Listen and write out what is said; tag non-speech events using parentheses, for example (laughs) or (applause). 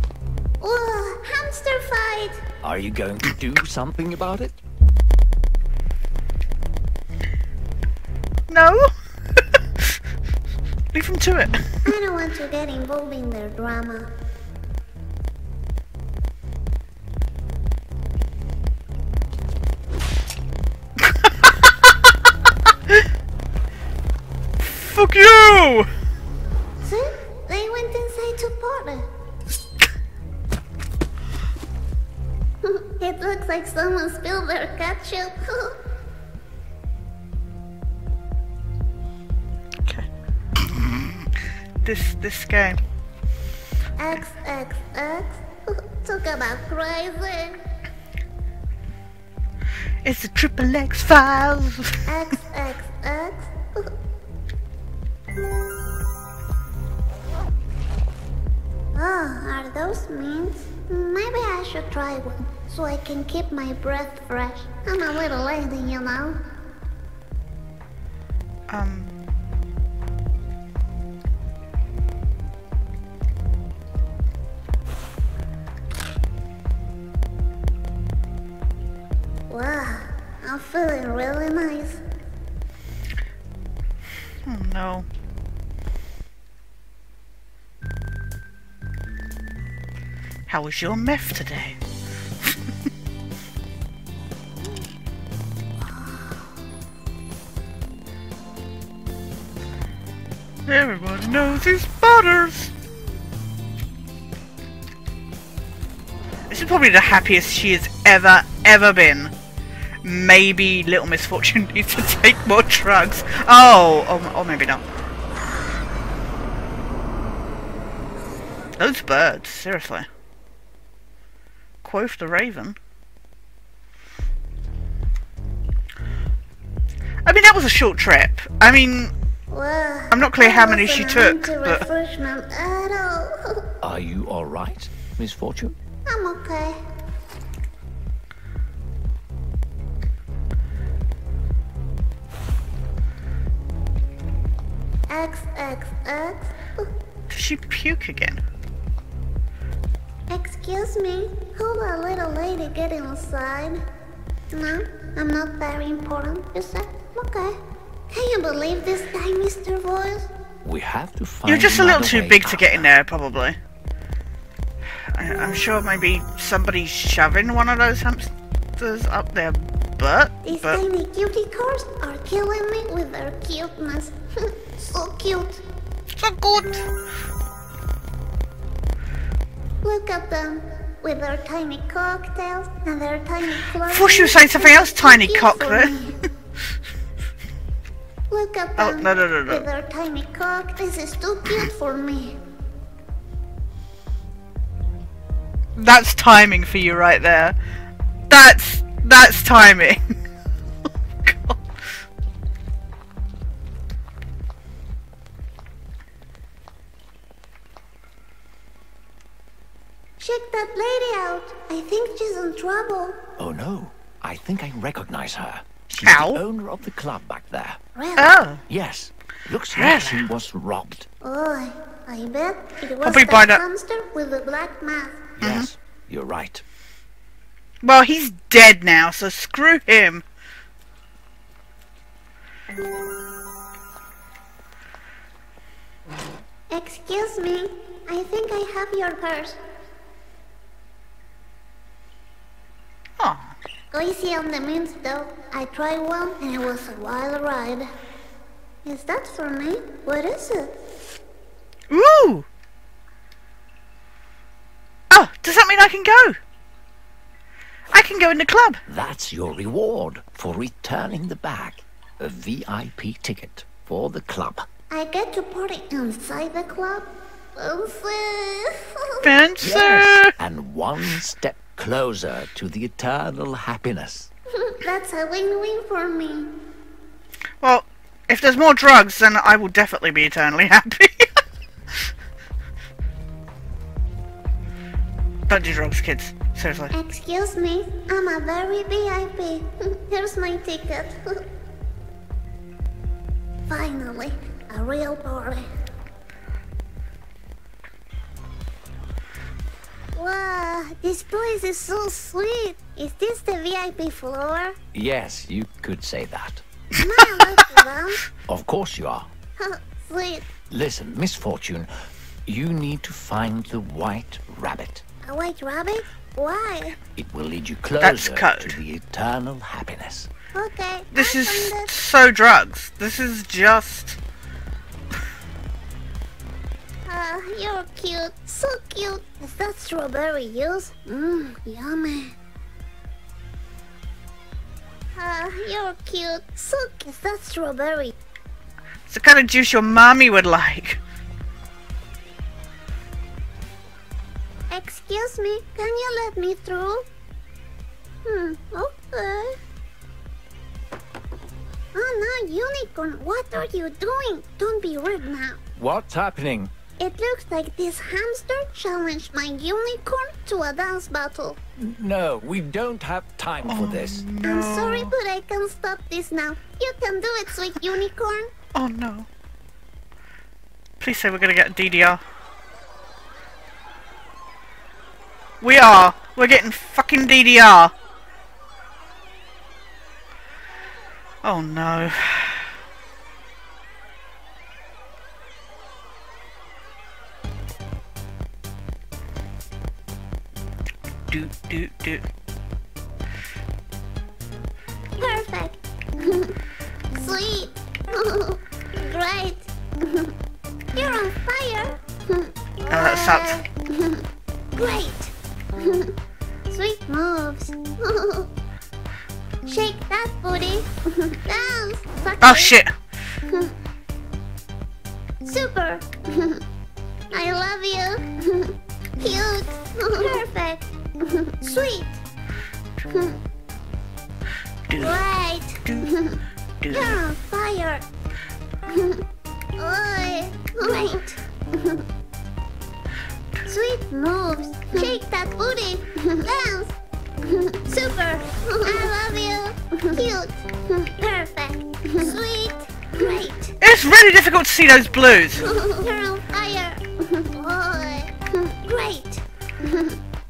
Whoa, hamster fight! Are you going to do something about it? No. (laughs) Leave them to it. I don't want to get involved in their drama. (laughs) Fuck you! See? They went inside to party. (laughs) it looks like someone spilled their ketchup. (laughs) Okay. this this game. X X X. (laughs) Talk about crazy. It's the Triple X Files. XXX. Oh, are those mints? Maybe I should try one so I can keep my breath fresh. I'm a little lazy, you know. Um. How was your meth today? (laughs) Everyone knows his butters. This is probably the happiest she has ever, ever been. Maybe Little Misfortune (laughs) needs to take more drugs. Oh, or, or maybe not. Those birds, seriously. Quoth the raven. I mean, that was a short trip. I mean, Wow, I'm not clear how many she an took, but- anti-refreshment at all. (laughs) Are you all right, Miss Fortune? I'm okay. XXX. did she puke again? Excuse me, how a little lady get inside? No, I'm not very important, you said? Okay. Can you believe this guy, Mr. Voice? We have to find You're just a little too way big to get in there, probably. I, I'm sure maybe somebody's shoving one of those hamsters up their butt, These but tiny cutie cars are killing me with their cuteness. (laughs) so cute. so good. Look at them. With their tiny cocktails and their tiny clothes. Thought she was saying something else, tiny cock me. (laughs) Look at Oh, them. no, no, no, no. With their tiny cock. This is too cute for me. That's timing for you right there. That's that's timing. (laughs) Check that lady out. I think she's in trouble. Oh no, I think I recognize her. She's Ow. the owner of the club back there. Really? Oh, Yes, looks like she was robbed. Oh, I bet it was Probably that by hamster with the black mask. Yes, uh-huh. you're right. well, he's dead now, so screw him. Excuse me. I think I have your purse. Oh, Go easy on the mints though. I tried one and it was a wild ride. Is that for me? What is it? ooh. Oh, does that mean I can go? I can go in the club. That's your reward for returning the bag. A VIP ticket for the club. I get to party inside the club? Fancy. Fencer. And one step closer to the eternal happiness. (laughs) That's a win-win for me. Well, if there's more drugs, then I will definitely be eternally (laughs) happy. Don't do drugs, kids. Seriously. Excuse me, I'm a very VIP. (laughs) Here's my ticket. Finally, a real party. Wow, this place is so sweet. Is this the VIP floor? Yes, you could say that. Can I look around? (laughs) Of course you are. (laughs) Oh, sweet. Listen, Miss Fortune, you need to find the white rabbit. A white rabbit? Why? It will lead you closer to the eternal happiness. Okay. This I is so drugs. This is just. Ah, you're cute. So cute. Is that strawberry juice? Mmm, yummy. Ah, you're cute. So cute is that strawberry? It's the kind of juice your mommy would like. Excuse me, can you let me through? Hmm, okay. Oh no, Unicorn, what are you doing? Don't be rude now. What's happening? It looks like this hamster challenged my unicorn to a dance battle. No, we don't have time for oh, this. I'm sorry, but I can't stop this now. You can do it, sweet unicorn. Oh no. Please say we're gonna get a DDR. We are. We're getting fucking DDR. Oh no. Do do do. Perfect. (laughs) Sweet. (laughs) Great. (laughs) You're on fire. Oh, that sucked. Great. Sweet moves. Shake that booty. Dance. Suck Oh it. shit. Super. I love you. Cute. Perfect. Sweet. Great. do do. You're on fire. Oi. Great. Sweet moves. Shake that booty. Dance. Super. I love you. Cute. Perfect. Sweet. Great. It's really difficult to see those blues. You're on fire. Oi. Great.